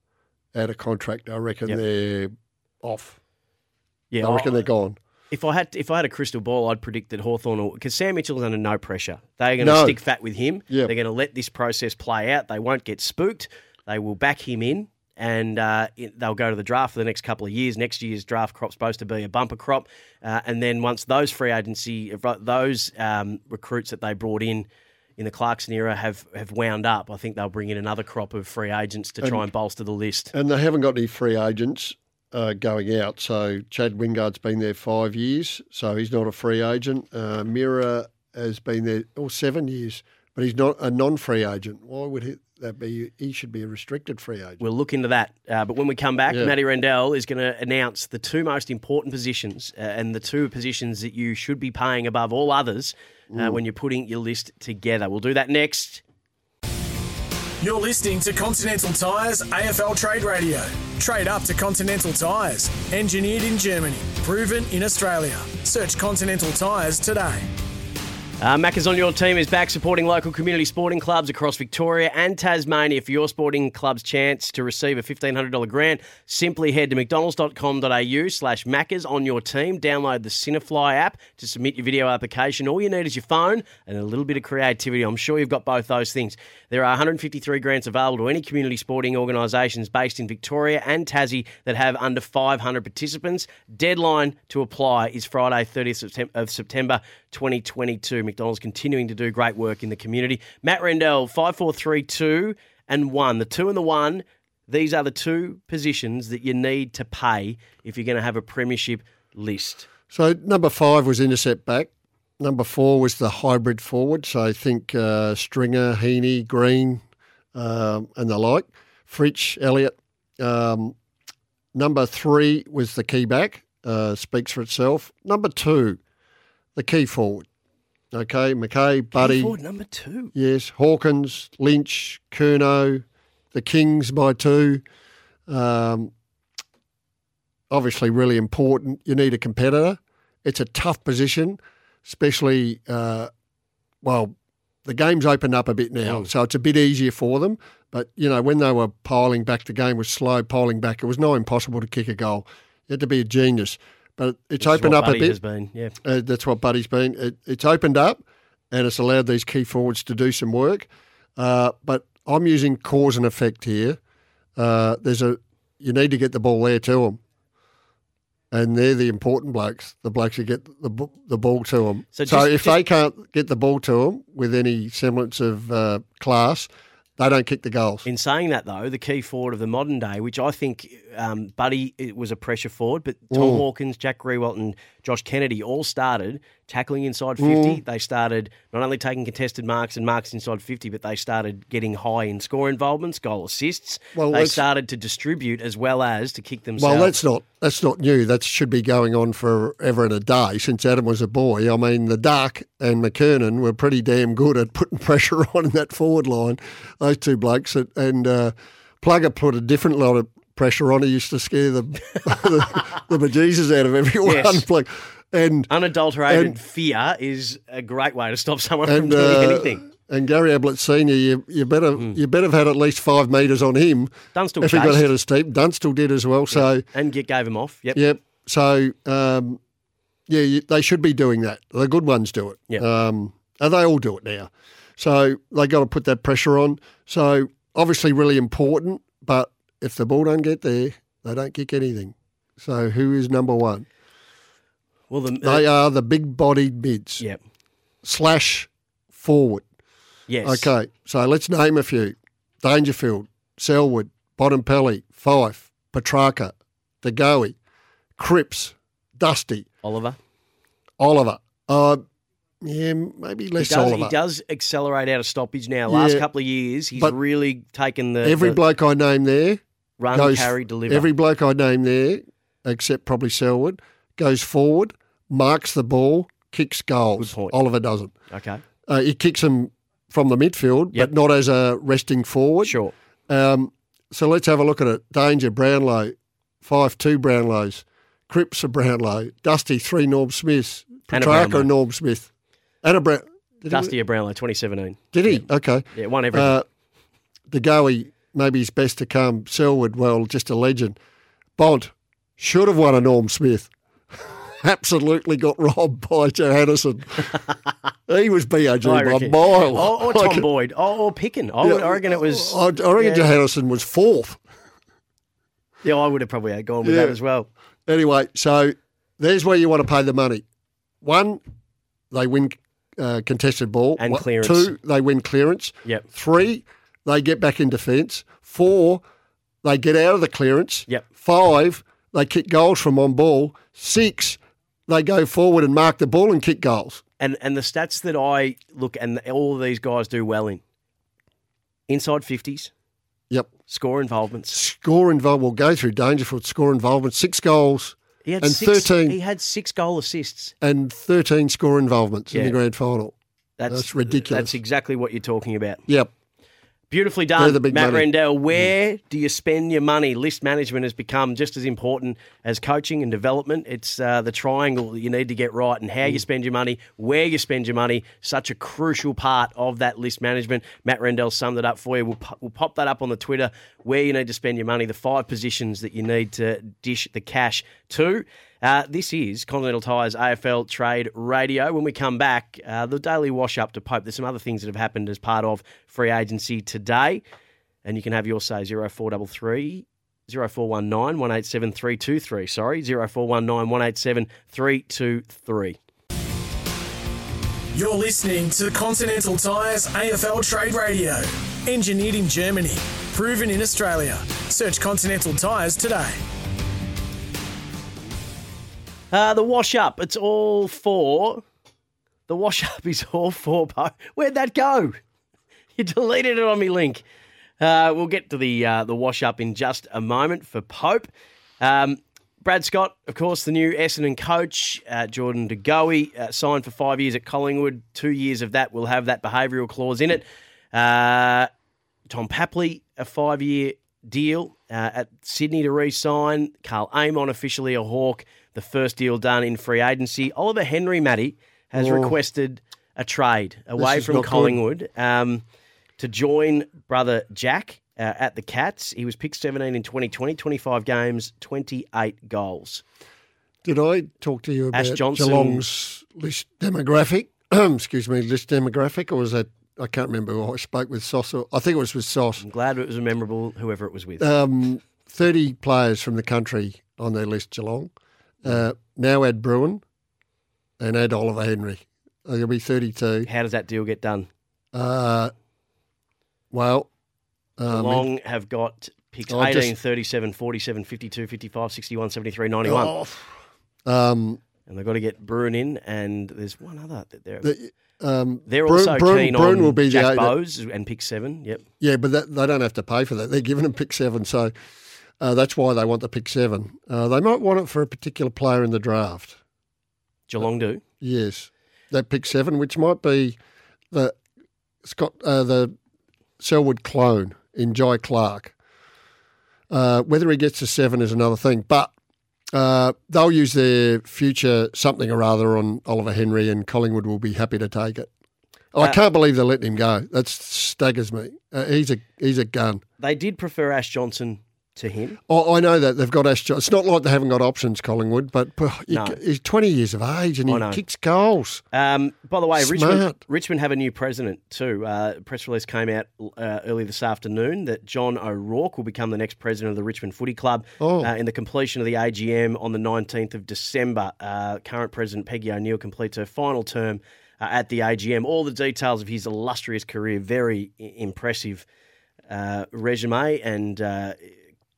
out of contract. I reckon Yep. they're off. Yeah, I reckon I- they're gone. If I had if I had a crystal ball, I'd predict that Hawthorn because Sam Mitchell's under no pressure. They're going to No. stick fat with him. Yep. They're going to let this process play out. They won't get spooked. They will back him in, and uh, it- they'll go to the draft for the next couple of years. Next year's draft crop's supposed to be a bumper crop, uh, and then once those free agency, those um, recruits that they brought in. In the Clarkson era, have, have wound up. I think they'll bring in another crop of free agents to try And- and bolster the list. And they haven't got any free agents uh, going out. So Chad Wingard's been there five years, so he's not a free agent. Uh, Mira has been there all oh, seven years, but he's not a non-free agent. Why would he, that be? He should be a restricted free agent. We'll look into that. Uh, but when we come back, Yeah. Matty Rendell is going to announce the two most important positions uh, and the two positions that you should be paying above all others uh, when you're putting your list together. We'll do that next. You're listening to Continental Tires AFL Trade Radio. Trade up to Continental Tires. Engineered in Germany, proven in Australia. Search Continental Tires today. Uh, Macca's on your team is back supporting local community sporting clubs across Victoria and Tasmania for your sporting club's chance to receive a $1,500 grant. Simply head to mcdonalds.com.au slash Macca's on your team. Download the Cinefly app to submit your video application. All you need is your phone and a little bit of creativity. I'm sure you've got both those things. There are 153 grants available to any community sporting organisations based in Victoria and Tassie that have under 500 participants. Deadline to apply is Friday, 30th of September 2022. McDonald's continuing to do great work in the community. Matt Rendell, 5432 and 1. The 2 and the 1, these are the two positions that you need to pay if you're going to have a premiership list. So number five was intercept back. Number four was the hybrid forward. So I think uh, Stringer, Heaney, Green, um, and the like. Fritsch, Elliott. Um, number three was the key back. Uh, speaks for itself. Number two, the key forward. Okay, McKay, Buddy. Forward number 2. Yes, Hawkins, Lynch, Kerno, the Kings by two. Um, obviously, really important. You need a competitor. It's a tough position, especially, uh, well, the game's opened up a bit now, so it's a bit easier for them. But, you know, when they were piling back, the game was slow, piling back. It was not impossible to kick a goal. You had to be a genius. But it's opened up Buddy a bit. Has been, yeah. Uh, that's what Buddy's been. It, it's opened up and it's allowed these key forwards to do some work. Uh, but I'm using cause and effect here. Uh, there's a you need to get the ball there to them, and they're the important blokes. The blokes who get the the ball to them. So So, just- if just- they can't get the ball to them with any semblance of uh, class, they don't kick the goals. In saying that, though, the key forward of the modern day, which I think um, Buddy it was a pressure forward, but Tom Mm. Hawkins, Jack Riewoldt, and Josh Kennedy all started tackling inside 50. Mm. They started not only taking contested marks and marks inside 50, but they started getting high in score involvements, goal assists. Well, they started to distribute as well as to kick themselves. Well, let's not that's not new. That should be going on forever and a day since Adam was a boy. I mean, the Dark and McKernan were pretty damn good at putting pressure on in that forward line. Those two blokes and, and uh, Plugger put a different lot of pressure on. He used to scare the the, the bejesus out of everyone. Yes. Plug- And Unadulterated and- fear is a great way to stop someone and from doing uh, anything. and Gary Ablett Senior, you, you better you better have had at least five metres on him. Dunstall if he got chased. ahead of Steve, Dunstall did as well. So And get, gave him off. Yep. Yep. So, um, yeah, you, they should be doing that. The good ones do it. Yep. Um, and they all do it now. So they got to put that pressure on. So obviously, really important. But if the ball don't get there, they don't kick anything. So who is number one? Well, the, They are the big-bodied mids Yep. slash forward. Yes. Okay, so let's name a few: Dangerfield, Selwood, Bontempelli, Fyfe, Petracca, DeGoey, Cripps, Dusty, Oliver. Oliver. Uh, yeah, maybe He less does, Oliver. he does accelerate out of stoppage now. Last Yeah. couple of years, he's really taken the, Every the bloke I name there run, goes. carry, deliver. Every bloke I name there, except probably Selwood, goes forward, marks the ball, kicks goals. Good point. Oliver doesn't. okay. Uh, he kicks them from the midfield, Yep. but not as a resting forward. Sure. Um, so let's have a look at it. Danger, Brownlow, five two Brownlows, Cripps a Brownlow, Dusty three Norm Smiths, a Petracca a Norm Smith, and a Brown. Did he- Dusty Brownlow, 2017. Did he? Okay. Yeah, won everything. Uh, De Goey, maybe his best to come. Selwood, well, just a legend. Bont should have won a Norm Smith. Absolutely got robbed by Johannisen. he was BOG I by reckon. mile. Or, or Tom can- Boyd. Or, or Picken. I, would, I reckon it was. I, I reckon yeah. Johannisen was fourth. Yeah, I would have probably gone with Yeah. that as well. Anyway, so there's where you want to pay the money. One, they win uh, contested ball. And One- clearance. Two, they win clearance. Yep. Three, they get back in defence. Four, they get out of the clearance. Yep. Five, they kick goals from on ball. Six, they go forward and mark the ball and kick goals. And and the stats that I look and all of these guys do well in inside 50s, Yep. score involvements. Score involved. We'll go through Dangerfield score involvement. Six goals He had and six, 13 He had six goal assists. and 13 score involvements in the grand final. That's, That's ridiculous. That's exactly what you're talking about. Yep. Beautifully done, Matt money. Rendell. Where do you spend your money? List management has become just as important as coaching and development. It's uh, the triangle that you need to get right, and how Mm. you spend your money, where you spend your money, such a crucial part of that list management. Matt Rendell summed it up for you. We'll, we'll pop that up on the Twitter. Where you need to spend your money, the five positions that you need to dish the cash to. Uh, this is Continental Tires AFL Trade Radio. When we come back, uh, the daily wash up to Pope. There's some other things that have happened as part of free agency today. And you can have your say 0433 0419 187 323. Sorry, 0419 187 323. You're listening to Continental Tires AFL Trade Radio. Engineered in Germany, proven in Australia. Search Continental Tires today. Uh, the wash up, it's all for. The wash up is all for. Where'd that go? You deleted it on me link. Uh, we'll get to the uh, the wash up in just a moment for Pope. Um, Brad Scott, of course, the new Essendon coach. Uh, Jordan De Goey uh, signed for five years at Collingwood. Two years of that will have that behavioural clause in it. Uh, Tom Papley, a five year deal uh, at Sydney to re sign. Karl Amon, officially a Hawk, the first deal done in free agency. Oliver Henry, Matty, has Oh. requested a trade away from. Collingwood um, to join brother Jack. Uh, at the Cats, he was picked 17 in 2020, 25 games, 28 goals. Did I talk to you about Ash Johnson- Geelong's list demographic? Excuse me, list demographic, or was that? I can't remember. who I spoke with Sauce. or- I think it was with Sauce. I'm glad it was a memorable, whoever it was with. Um, Thirty players from the country on their list. Geelong uh, now add Bruhn and add Oliver Henry. Uh, There'll be thirty-two. How does that deal get done? Uh, well, um, Geelong have got picks Oh, 18, just- 37, 47, 52, 55, 61, 73, 91. oh, um, And they've got to get Bruhn in, and there's one other that they're the, um, they're Bruhn- also Bruhn- keen Bruhn on will be Jack the, the- Bowes and pick seven. Yep. Yeah, but that, they don't have to pay for that. They're giving them pick seven. So Uh, that's why they want the pick seven. Uh, they might want it for a particular player in the draft. Geelong do. Yes, that pick seven, which might be the Scott, uh, the Selwood clone in Jhye Clark. Uh, whether he gets to seven is another thing, but uh, they'll use their future something or other on Oliver Henry, and Collingwood will be happy to take it. Oh, I Uh, can't believe they're letting him go. That staggers me. Uh, he's a he's a gun. They did prefer Ash Johnson to him. Oh, I know that they've got Ash. It's not like they haven't got options, Collingwood, but No. he's twenty years of age and he kicks goals. Um, by the way, Richmond, Smart. Richmond have a new president too. Uh, press release came out uh, early this afternoon that John O'Rourke will become the next president of the Richmond Footy Club Oh. uh, in the completion of the AGM on the 19th of December. Uh, current president Peggy O'Neill completes her final term uh, at the AGM. All the details of his illustrious career, very impressive uh, resume and uh,